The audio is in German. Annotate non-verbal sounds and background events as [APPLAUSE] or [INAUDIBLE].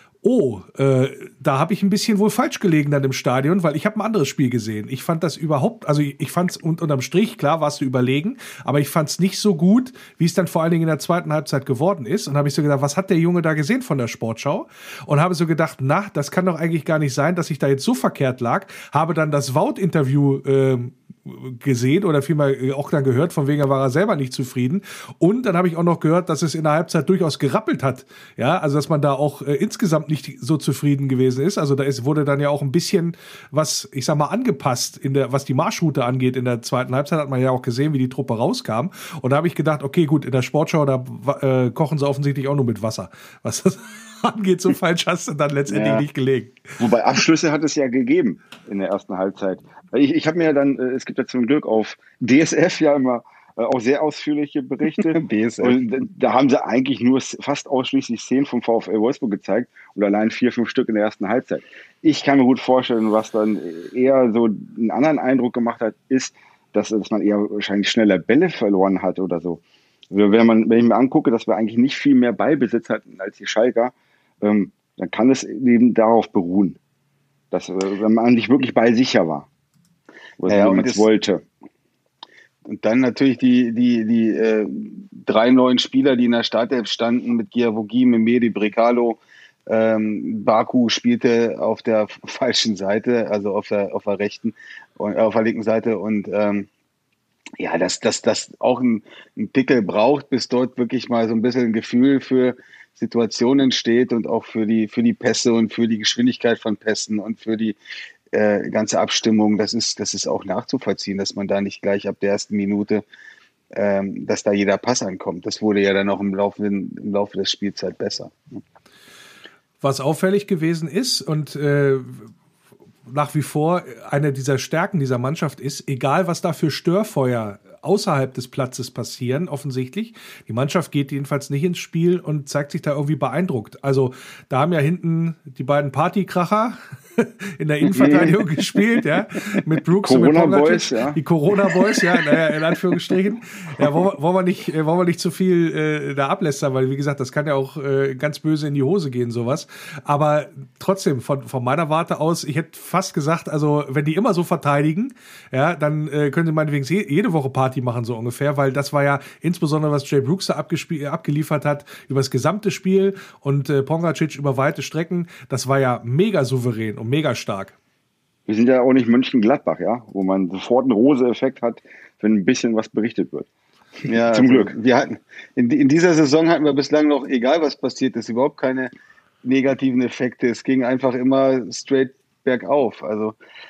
oh, äh, da habe ich ein bisschen wohl falsch gelegen dann im Stadion, weil ich habe ein anderes Spiel gesehen. Ich fand das überhaupt, also ich, ich fand es und, unterm Strich, klar warst du überlegen, aber ich fand es nicht so gut, wie es dann vor allen Dingen in der zweiten Halbzeit geworden ist. Und habe ich so gedacht, was hat der Junge da gesehen von der Sportschau? Und habe so gedacht, na, das kann doch eigentlich gar nicht sein, dass ich da jetzt so verkehrt lag. Habe dann das Wout-Interview äh, gesehen oder vielmehr äh, auch dann gehört, von wegen er war er selber nicht zufrieden. Und dann habe ich auch noch gehört, dass es in der Halbzeit durchaus gerappelt hat. Ja, also dass man da auch äh, insgesamt nicht so zufrieden gewesen ist. Also da ist, wurde dann ja auch ein bisschen was, ich sag mal, angepasst in der, was die Marschroute angeht. In der zweiten Halbzeit hat man ja auch gesehen, wie die Truppe rauskam. Und da habe ich gedacht, okay, gut, in der Sportschau, da äh, kochen sie offensichtlich auch nur mit Wasser. Was das [LAUGHS] angeht, so falsch hast du dann letztendlich ja. nicht gelegen. Wobei Abschlüsse hat es ja gegeben in der ersten Halbzeit. Ich, ich habe mir ja dann, äh, es gibt ja zum Glück auf DSF ja immer auch sehr ausführliche Berichte. [LAUGHS] Und da haben sie eigentlich nur fast ausschließlich Szenen vom VfL Wolfsburg gezeigt und allein vier, fünf Stück in der ersten Halbzeit. Ich kann mir gut vorstellen, was dann eher so einen anderen Eindruck gemacht hat, ist, dass, dass man eher wahrscheinlich schneller Bälle verloren hat oder so. Also wenn, man, wenn ich mir angucke, dass wir eigentlich nicht viel mehr Ballbesitz hatten als die Schalker, ähm, dann kann es eben darauf beruhen, dass äh, wenn man nicht wirklich ballsicher war, was ja, man es wollte. Und dann natürlich die, die, die äh, drei neuen Spieler, die in der Startelf standen, mit Giavogi, Memedi, Brecalo. Ähm, Baku spielte auf der [LAUGHS] falschen Seite, also auf der, auf der rechten, äh, auf der linken Seite und ähm, ja, dass das, das auch ein, ein Pickel braucht, bis dort wirklich mal so ein bisschen ein Gefühl für Situationen entsteht und auch für die, für die Pässe und für die Geschwindigkeit von Pässen und für die äh, ganze Abstimmung. Das ist, das ist auch nachzuvollziehen, dass man da nicht gleich ab der ersten Minute, ähm, dass da jeder Pass ankommt. Das wurde ja dann auch im Laufe, im Laufe der Spielzeit besser. Was auffällig gewesen ist und äh, nach wie vor eine dieser Stärken dieser Mannschaft ist, egal was da für Störfeuer außerhalb des Platzes passieren, offensichtlich. Die Mannschaft geht jedenfalls nicht ins Spiel und zeigt sich da irgendwie beeindruckt. Also da haben ja hinten die beiden Partykracher [LAUGHS] in der Innenverteidigung gespielt, ja, mit Brooks Corona und mit Boys, ja. Die Corona Boys, ja, naja, in Anführungsstrichen. Ja, wollen wir, wollen wir nicht, äh, wollen wir nicht zu viel äh, da ablästern, weil wie gesagt, das kann ja auch äh, ganz böse in die Hose gehen, sowas. Aber trotzdem, von, von meiner Warte aus, ich hätte fast gesagt, also wenn die immer so verteidigen, ja, dann äh, können sie meinetwegen jede Woche Party machen, so ungefähr, weil das war ja insbesondere, was Jay Brooks da abgeliefert hat, über das gesamte Spiel und äh, Pongacic über weite Strecken, das war ja mega souverän und mega stark. Wir sind ja auch nicht Mönchengladbach, ja, wo man sofort einen Rose-Effekt hat, wenn ein bisschen was berichtet wird. Ja, [LAUGHS] zum also Glück. Wir hatten, in, in, dieser Saison hatten wir bislang noch, egal was passiert ist, überhaupt keine negativen Effekte. Es ging einfach immer straight bergauf. Also,